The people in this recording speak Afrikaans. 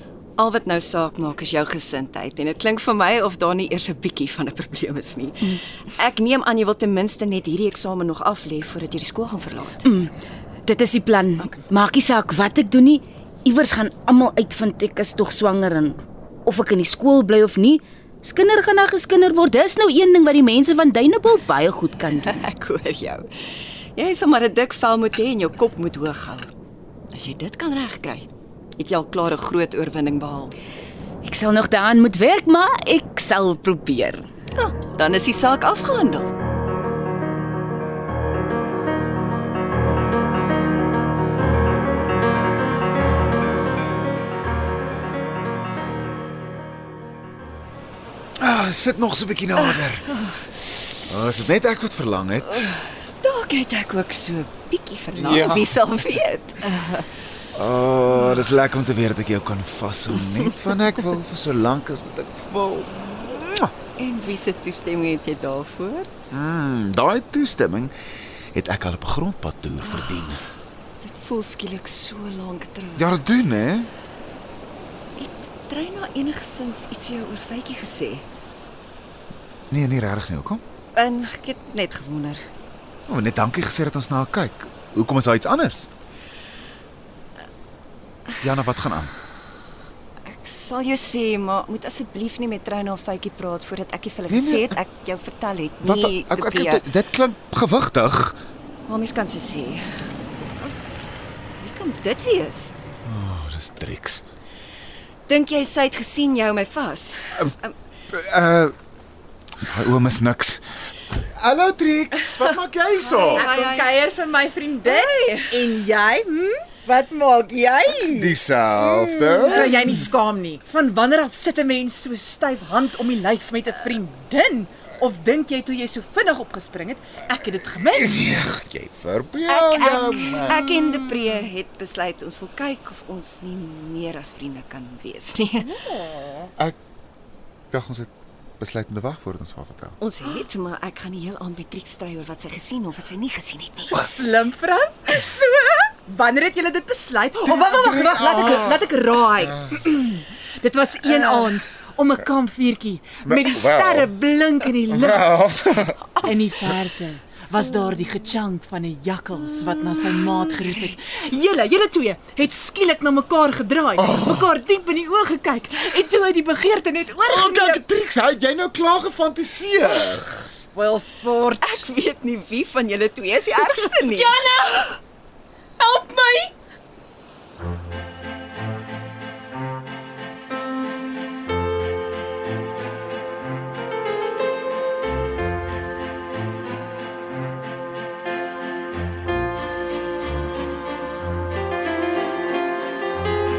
Al wat nou saak maak is jou gesindheid en dit klink vir my of daar nie eers 'n bietjie van 'n probleem is nie. Ek neem aan jy wil ten minste net hierdie eksamen nog af lê voordat jy die skool gaan verlaat. Dit is die plan. Maak nie saak wat ek doen nie. Iewers gaan almal uitvind ek is tog swanger en of ek in die skool bly of nie. Skinder gaan na geskinder word. Dis nou een ding wat die mense van Duinebult baie goed kan doen. Ek hoor jou. Jy sal maar 'n dik vel moet hê en jou kop moet hoog hou. As jy dit kan regkry, het jy al klaar 'n groot oorwinning behaal. Ek sal nog daaraan moet werk, maar ek sal probeer. Ja, dan is die saak afgehandel. Sit nog so 'n bietjie nader. Oh, is dit net ek wat verlang het? Dalk het ek ook so bietjie verlang, Ja. wie sal weet. Oh, dis lekker om te weet dat ek jou kan vashou net van ek wil vir so lank as wat ek wil. En wie se toestemming het jy daarvoor? Mm, daai toestemming het ek al op 'n grondpad toer verdien. Dit voel skielik so lank terug. Ja, dit doen hè. Het Treina enigsins iets vir jou oor Faitjie gesê? Nee, nie regtig nie, hoekom? En ek het net gewonder. Oh, net dankie gesê dat ons na haar kyk. Hoekom is daar iets anders? Jana, wat gaan aan? Ek sal jou sê, maar moet asseblief nie met Treina of Faitjie praat voordat ek nie vir hulle Nee, nee, gesê het ek jou vertel het Wat nie. ek, ek, Dupree. dit, dit klink gewigtig. Maar mens kan so sê. Wie kan dit wees? Oh, dis Trix. Dink jy sy het gesien jy hou my vas? Uh Daai oom is niks. Hallo Trix, wat maak jy so? Ek kom kuier vir my vriendin. En jy? Hm? Wat maak jy? Dieselfde. Kry jy nie skaam nie? Van wanneer af sit 'n mens so styf hand om die lyf met 'n vriendin? Of dink jy toe jy so vinnig opgespring het, ek het dit gemis? Nee, jy verbeel jou. man. Ek en Depree het besluit ons wil kyk of ons nie meer as vriende kan wees nie. Ek dink ons het besluit om te wag voordat ons haar vertel. Ons het, maar ek gaan die heel aand met Trix stry oor wat sy gesien of wat sy nie gesien het nie. Slim vrou. So, wanneer het julle dit besluit? O, wag, wag, wag, wag, laat ek laat ek raai. dit was een aand om 'n kampvuurtjie met die sterre blink in die lug. In die verte was daar die gechunk van 'n jakkals wat na sy maat geroep het. Julle, julle twee het skielik na mekaar gedraai, oh. mekaar diep in die oë gekyk en toe het die begeerte net Oh, oorgeneem. kyk Trix, hy het jy nou klaar gefantiseer. Spoil sport. Ek weet nie wie van julle twee is die ergste nie. Jana! Help my!